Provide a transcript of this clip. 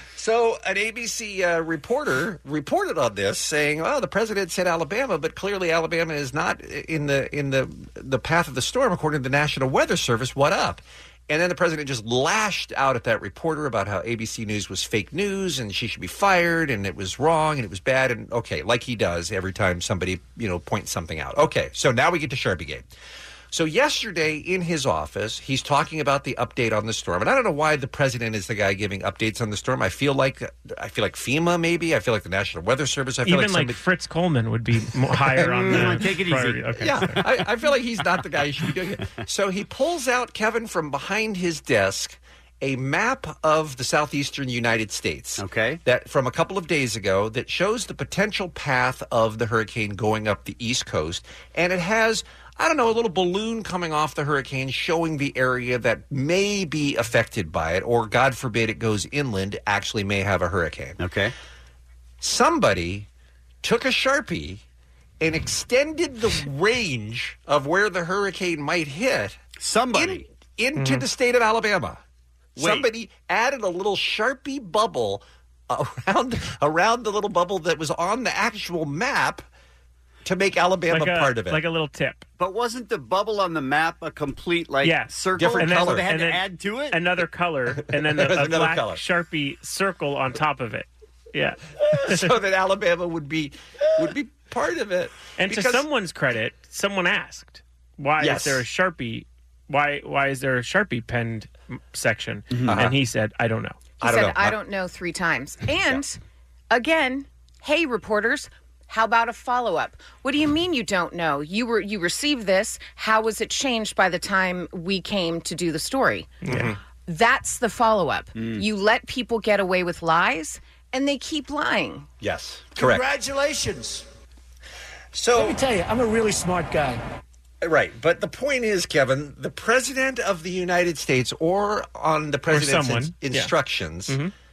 So an ABC uh, reporter reported on this, saying, "Oh, the president said Alabama, but clearly Alabama is not in the in the the path of the storm, according to the National Weather Service. What up?" And then the president just lashed out at that reporter about how ABC News was fake news and she should be fired and it was wrong and it was bad and okay, like he does every time somebody, you know, points something out. Okay, so now we get to Sharpiegate. So yesterday in his office, he's talking about the update on the storm. And I don't know why the president is the guy giving updates on the storm. I feel like I feel like FEMA maybe. I feel like the National Weather Service. I feel Even like, somebody- Fritz Coleman would be more higher Mm. on the priority. Okay. yeah, sorry. I, I feel like he's not the guy who should be doing it. So he pulls out Kevin from behind his desk a map of the southeastern United States. Okay. That from a couple of days ago that shows the potential path of the hurricane going up the east coast and it has I don't know, a little balloon coming off the hurricane showing the area that may be affected by it, or God forbid it goes inland, actually may have a hurricane. Okay. Somebody took a Sharpie and extended the range of where the hurricane might hit. Somebody in, into Mhm. the state of Alabama. Wait. Somebody added a little Sharpie bubble around around the little bubble that was on the actual map to make Alabama part of it. little tip. But wasn't the bubble on the map a complete like yeah, circle? And then- So they had and to then add to it. another color, and then There was a another black color. sharpie circle on top of it. Yeah, so that Alabama would be would be part of it. And to Because- someone's credit, someone asked, "Why Yes. is there a sharpie? Why why is there a sharpie penned m- section?" Uh-huh. And he said, "I don't know." He said, I don't know three times. And again, hey reporters, how about a follow up? What do you mean you don't know? You were you received this. How was it changed by the time we came to do the story? That's the follow up. Mm. You let people get away with lies and they keep lying. Yes, Congratulations. So let me tell you, I'm a really smart guy. Right, but the point is, Kevin, the president of the United States, or on the president's someone, in- yeah. instructions,